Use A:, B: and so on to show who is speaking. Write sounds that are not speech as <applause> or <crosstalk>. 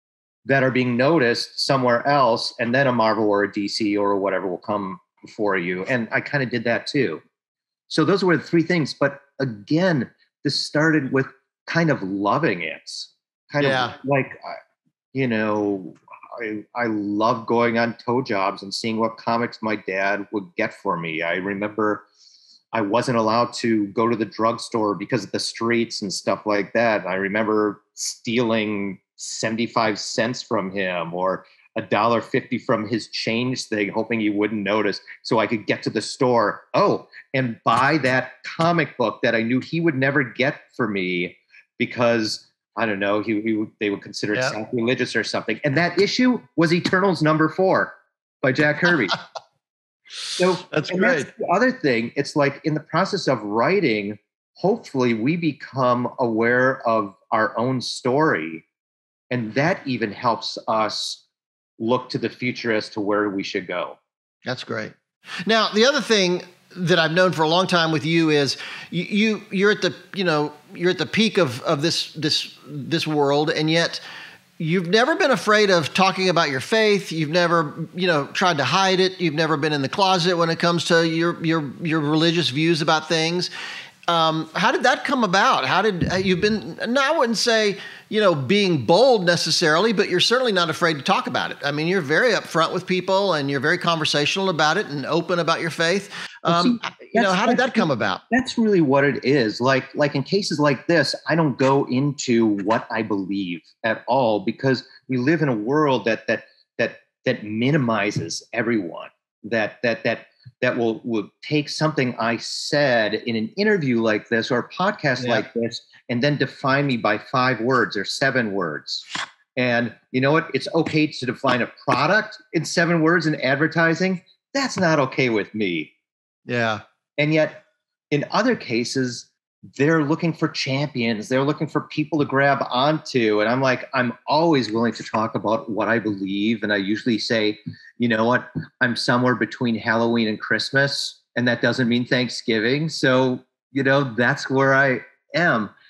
A: that are being noticed somewhere else, and then a Marvel or a DC or whatever will come for you. And I kind of did that too. So those were the three things. But again, this started with kind of loving it, kind yeah. of like, you know, I, I love going on tow jobs and seeing what comics my dad would get for me. I remember I wasn't allowed to go to the drugstore because of the streets and stuff like that. I remember stealing 75 cents from him or a dollar fifty from his change thing, hoping he wouldn't notice, so I could get to the store. Oh, and buy that comic book that I knew he would never get for me because I don't know, he, he they would consider it yeah. sacrilegious or something. And that issue was Eternals number four by Jack Kirby. <laughs> so
B: that's great.
A: That's the other thing, it's like in the process of writing, hopefully we become aware of our own story. And that even helps us look to the future as to where we should go.
B: That's great. Now, the other thing that I've known for a long time with you is you, you you're at the you know you're at the peak of of this this this world, and yet you've never been afraid of talking about your faith. You've never, you know, tried to hide it. You've never been in the closet when it comes to your your your religious views about things. Um, how did that come about? How did uh, you've been? I wouldn't say you know being bold necessarily, but you're certainly not afraid to talk about it. I mean, you're very upfront with people, and you're very conversational about it, and open about your faith. Um, see, you know, how did that come about?
A: That's really what it is. Like, like in cases like this, I don't go into what I believe at all because we live in a world that that that that minimizes everyone. That that that that will will take something I said in an interview like this or a podcast yeah. like this and then define me by five words or seven words. And you know what? It's okay to define a product in seven words in advertising. That's not okay with me.
B: Yeah.
A: And yet, in other cases, they're looking for champions. They're looking for people to grab onto. And I'm like, I'm always willing to talk about what I believe. And I usually say, you know what? I'm somewhere between Halloween and Christmas. And that doesn't mean Thanksgiving. So, you know, that's where I am.